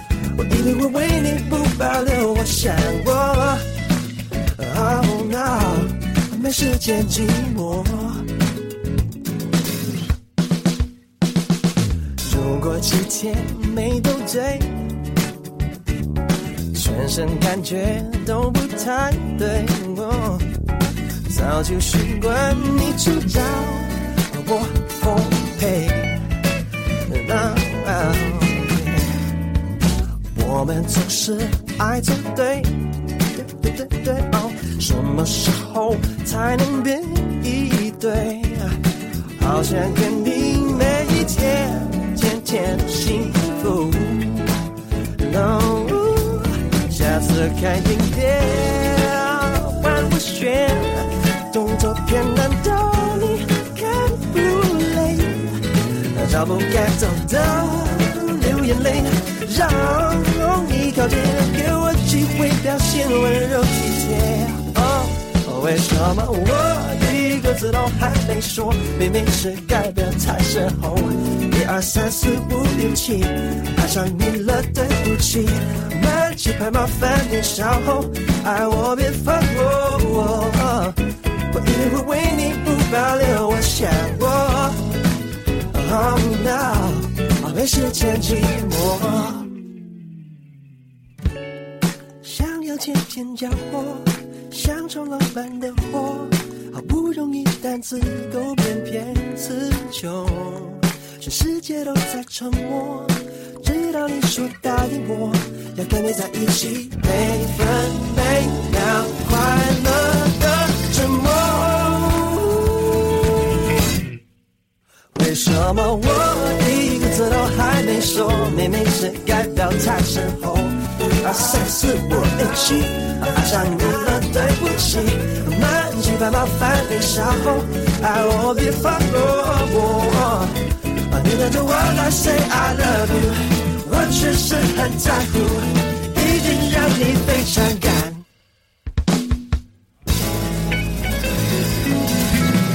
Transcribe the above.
我一定会为你不保留，我想我，Oh no，没时间寂寞。如果几天没斗嘴，全身感觉都不太对。哦、早就习惯你主导，我奉陪。那、啊我们总是爱作对，对对对对哦，什么时候才能变一对？好想跟你每一天天天幸福。No，下次看影片换我选，动作片难道你看不累？找不该走的流眼泪，让你靠近，给我机会表现温柔体贴。哦为什么我一个字都还没说？明明是该表态时候。一二三四五六七，爱上你了，对不起，慢几拍麻烦你稍后，爱我别放过我，我一定会为你不保留，我想我。Oh no，没时间寂寞。想要见见家伙，像中了般的火，好不容易单词够变偏词穷，全世界都在沉默，直到你说答应我，要跟你在一起，每分每秒快乐的折磨。为什么我一个字都还没说？明明是该表态时候。一二三四五六七，爱啊上你了，对不起，慢几拍麻烦你稍后，爱啊我别放过我。啊你等着我来 say I love you，我确实很在乎，已经让你非常感